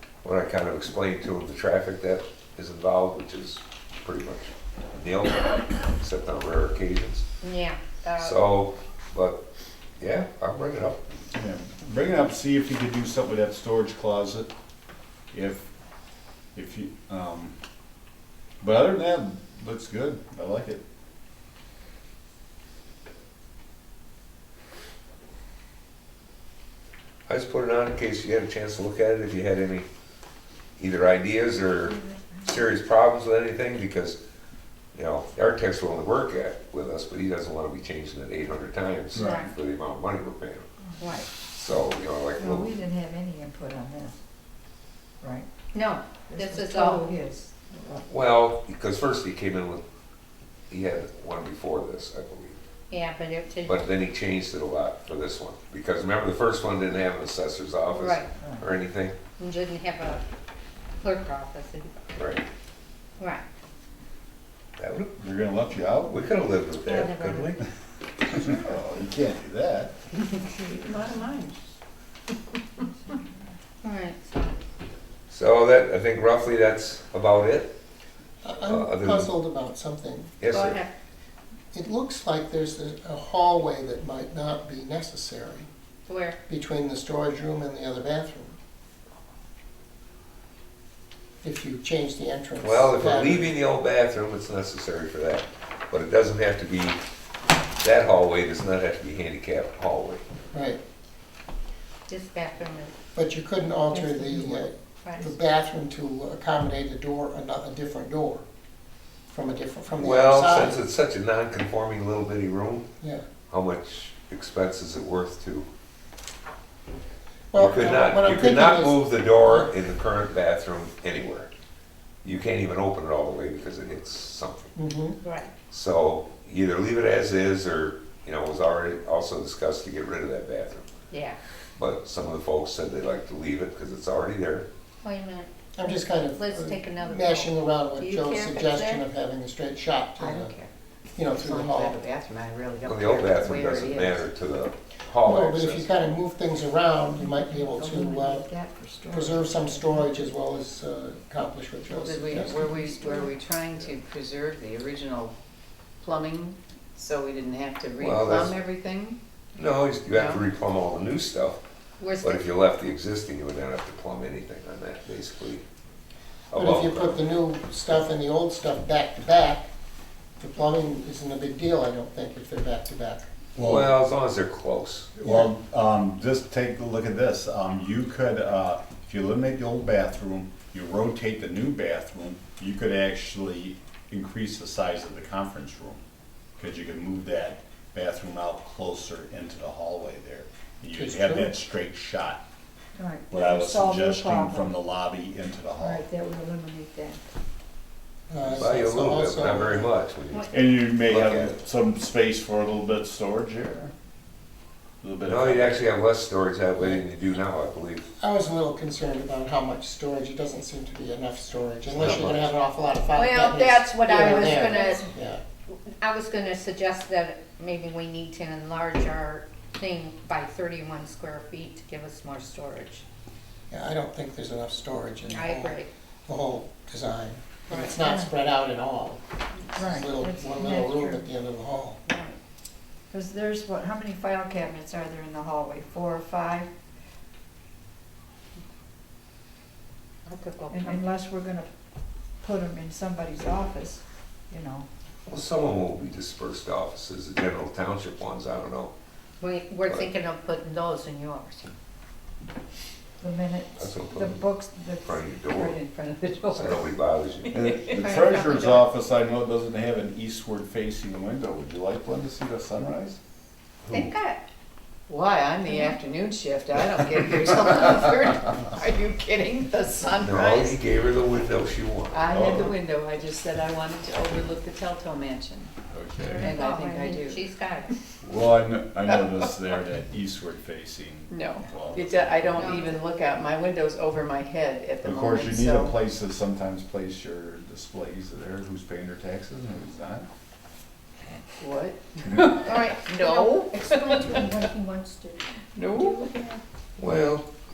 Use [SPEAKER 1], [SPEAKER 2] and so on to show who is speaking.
[SPEAKER 1] when I kind of explained to him the traffic that is involved, which is pretty much nil, except on rare occasions.
[SPEAKER 2] Yeah. uh,
[SPEAKER 1] So, but, yeah, I'll bring it up.
[SPEAKER 3] Yeah, Bring it up, see if you could do something with that storage closet, if, if you, um, but other than that, looks good, I like it.
[SPEAKER 1] I just put it on in case you had a chance to look at it, if you had any either ideas or serious problems with anything, because, you know, the architect's willing to work at, with us, but he doesn't wanna be changing it eight hundred times
[SPEAKER 2] Right.
[SPEAKER 1] for the amount of money we're paying. him.
[SPEAKER 4] Right,
[SPEAKER 1] So, you know, like,
[SPEAKER 4] well,
[SPEAKER 1] well,
[SPEAKER 4] we didn't have any input on this, right?
[SPEAKER 2] No, this
[SPEAKER 4] was
[SPEAKER 2] is um, all,
[SPEAKER 4] his.
[SPEAKER 1] well, because first he came in with, he had one before this, I believe.
[SPEAKER 2] yeah, but it did,
[SPEAKER 1] But then he changed it a lot for this one, because remember, the first one didn't have an assessor's office
[SPEAKER 2] right,
[SPEAKER 1] or anything,
[SPEAKER 2] it didn't have a clerk office, and-
[SPEAKER 1] right?
[SPEAKER 2] right.
[SPEAKER 1] That would,
[SPEAKER 3] They're gonna let you out?
[SPEAKER 1] we could've lived with that,
[SPEAKER 2] Never
[SPEAKER 1] couldn't we?
[SPEAKER 2] mind.
[SPEAKER 3] Oh, you can't do that.
[SPEAKER 4] A lot of mine.
[SPEAKER 2] All right, so,
[SPEAKER 1] So that, I think roughly that's about it. Uh, other
[SPEAKER 5] I'm
[SPEAKER 1] than-
[SPEAKER 5] puzzled about something.
[SPEAKER 1] Yes,
[SPEAKER 2] go
[SPEAKER 1] sir.
[SPEAKER 2] ahead.
[SPEAKER 5] It looks like there's a a hallway that might not be necessary
[SPEAKER 2] Where,
[SPEAKER 5] between the storage room and the other bathroom. If you change the entrance.
[SPEAKER 1] Well, if we're
[SPEAKER 5] pattern.
[SPEAKER 1] leaving the old bathroom, it's necessary for that, but it doesn't have to be, that hallway does not have to be handicapped hallway.
[SPEAKER 5] Right,
[SPEAKER 2] this bathroom is,
[SPEAKER 5] but you couldn't alter
[SPEAKER 4] Yes, you
[SPEAKER 5] the,
[SPEAKER 4] would.
[SPEAKER 5] uh,
[SPEAKER 2] right,
[SPEAKER 5] the bathroom to accommodate a door, ano- a different door from a different, from the
[SPEAKER 1] Well,
[SPEAKER 5] outside.
[SPEAKER 1] since it's such a non-conforming little bitty room,
[SPEAKER 5] Yeah.
[SPEAKER 1] how much expense is it worth to? You
[SPEAKER 5] Well,
[SPEAKER 1] could
[SPEAKER 5] what
[SPEAKER 1] not,
[SPEAKER 5] I'm
[SPEAKER 1] you could
[SPEAKER 5] thinking
[SPEAKER 1] not
[SPEAKER 5] is-
[SPEAKER 1] move the door in the current bathroom anywhere. You can't even open it all the way because it hits something.
[SPEAKER 5] Mhm.
[SPEAKER 2] right,
[SPEAKER 1] So either leave it as is or, you know, it was already also discussed to get rid of that bathroom.
[SPEAKER 2] yeah.
[SPEAKER 1] But some of the folks said they'd like to leave it because it's already there.
[SPEAKER 2] Wait a minute,
[SPEAKER 5] I'm just kind of.
[SPEAKER 2] let's
[SPEAKER 5] uh,
[SPEAKER 2] take another
[SPEAKER 5] mashing
[SPEAKER 2] poll.
[SPEAKER 5] around
[SPEAKER 2] Do
[SPEAKER 5] with
[SPEAKER 2] you care
[SPEAKER 5] Joe's
[SPEAKER 2] if it's
[SPEAKER 5] suggestion
[SPEAKER 2] there?
[SPEAKER 5] of having a straight shot to
[SPEAKER 4] I don't
[SPEAKER 5] the,
[SPEAKER 4] care.
[SPEAKER 5] you know,
[SPEAKER 4] As
[SPEAKER 5] through the
[SPEAKER 4] long as I have a
[SPEAKER 5] hall.
[SPEAKER 4] bathroom, I really
[SPEAKER 1] Well,
[SPEAKER 4] don't
[SPEAKER 1] the
[SPEAKER 4] care
[SPEAKER 1] old bathroom
[SPEAKER 4] where it
[SPEAKER 1] doesn't matter
[SPEAKER 4] is.
[SPEAKER 1] to the
[SPEAKER 5] No,
[SPEAKER 1] hall
[SPEAKER 5] but if you
[SPEAKER 1] access.
[SPEAKER 5] kind of move things around, you might be able to uh,
[SPEAKER 4] Eliminate that for storage.
[SPEAKER 5] preserve some storage as well as uh, accomplish what Joe's
[SPEAKER 6] Did we, were
[SPEAKER 5] suggesting.
[SPEAKER 6] we, were we trying to preserve the original plumbing, so we didn't have to
[SPEAKER 1] Well, that's-
[SPEAKER 6] re-plumb everything?
[SPEAKER 1] No, you you have to replumb all the new stuff,
[SPEAKER 2] Where's
[SPEAKER 1] but if
[SPEAKER 2] the,
[SPEAKER 1] you left the existing, you would not have to plumb anything on that, basically.
[SPEAKER 5] But if
[SPEAKER 1] Above
[SPEAKER 5] you
[SPEAKER 1] ground.
[SPEAKER 5] put the new stuff and the old stuff back to back, the plumbing isn't a big deal, I don't think, if they're back to back.
[SPEAKER 1] Well, as long as they're close.
[SPEAKER 3] Well, um, just take a look at this, um, you could, uh, if you eliminate the old bathroom, you rotate the new bathroom, you could actually increase the size of the conference room, cause you could move that bathroom out closer into the hallway there. You'd
[SPEAKER 5] That's
[SPEAKER 3] have
[SPEAKER 5] true.
[SPEAKER 3] that straight shot,
[SPEAKER 4] All right,
[SPEAKER 3] what I was
[SPEAKER 4] solve your
[SPEAKER 3] suggesting,
[SPEAKER 4] problem.
[SPEAKER 3] from the lobby into the
[SPEAKER 4] All
[SPEAKER 3] hall.
[SPEAKER 4] right, that would eliminate that.
[SPEAKER 5] Uh,
[SPEAKER 1] By a
[SPEAKER 5] so
[SPEAKER 1] little bit,
[SPEAKER 5] also-
[SPEAKER 1] but not very much. when you-
[SPEAKER 3] And you may
[SPEAKER 1] Look at
[SPEAKER 3] have
[SPEAKER 1] it.
[SPEAKER 3] some space for a little bit of storage here. A little bit
[SPEAKER 1] No, you'd
[SPEAKER 3] of,
[SPEAKER 1] actually have less storage that way than you do now, I believe.
[SPEAKER 5] I was a little concerned about how much storage, it doesn't seem to be enough storage, unless
[SPEAKER 1] Not
[SPEAKER 5] you're
[SPEAKER 1] much.
[SPEAKER 5] gonna have an awful lot of file
[SPEAKER 2] well,
[SPEAKER 5] cabinets
[SPEAKER 2] that's what I
[SPEAKER 5] here and
[SPEAKER 2] was
[SPEAKER 5] there.
[SPEAKER 2] gonna
[SPEAKER 5] Yeah.
[SPEAKER 2] I was gonna suggest that maybe we need to enlarge our thing by thirty-one square feet to give us more storage.
[SPEAKER 5] Yeah, I don't think there's enough storage in the
[SPEAKER 2] I
[SPEAKER 5] whole,
[SPEAKER 2] agree.
[SPEAKER 5] the whole design. And it's
[SPEAKER 4] Right.
[SPEAKER 5] not spread out at all. It's
[SPEAKER 4] Right,
[SPEAKER 5] little,
[SPEAKER 4] that's-
[SPEAKER 5] one little
[SPEAKER 4] that's
[SPEAKER 5] room
[SPEAKER 4] true.
[SPEAKER 5] at the end of the hall.
[SPEAKER 4] Because there's what, how many file cabinets are there in the hallway? Four or five?
[SPEAKER 2] I could go
[SPEAKER 4] And
[SPEAKER 2] come.
[SPEAKER 4] Unless we're gonna put them in somebody's office, you know.
[SPEAKER 1] Well, some of them will be dispersed offices, the general township ones, I don't know.
[SPEAKER 2] We, we're thinking of putting those in yours.
[SPEAKER 4] the minutes,
[SPEAKER 1] That's what I'm
[SPEAKER 4] the
[SPEAKER 1] putting
[SPEAKER 4] books, the.
[SPEAKER 1] front of your door.
[SPEAKER 4] Right in front of the door.
[SPEAKER 1] So nobody bothers you.
[SPEAKER 3] And the the treasurer's office, I know, doesn't have an eastward facing window. Would you like one to see the sunrise?
[SPEAKER 2] They've got,
[SPEAKER 6] Why, I'm the
[SPEAKER 4] Mm-hmm.
[SPEAKER 6] afternoon shift, I don't get here till eleven thirty. Are you kidding, the
[SPEAKER 1] No, he
[SPEAKER 6] sunrise?
[SPEAKER 1] gave her the window she wanted.
[SPEAKER 6] I had
[SPEAKER 3] Oh.
[SPEAKER 6] the window, I just said I wanted to overlook the Telto mansion,
[SPEAKER 3] Okay.
[SPEAKER 6] and I think I do.
[SPEAKER 2] Oh, she's got it.
[SPEAKER 3] Well, I kn- I noticed there that eastward facing.
[SPEAKER 6] No, it, I don't even look out, my window's over my head at the
[SPEAKER 3] Of course, you
[SPEAKER 6] moment,
[SPEAKER 3] need a
[SPEAKER 6] so.
[SPEAKER 3] place to sometimes place your displays there, who's paying their taxes and who's not.
[SPEAKER 6] What?
[SPEAKER 2] All right.
[SPEAKER 6] No.
[SPEAKER 2] Explain to him what he wants to do.
[SPEAKER 6] No?
[SPEAKER 1] Well,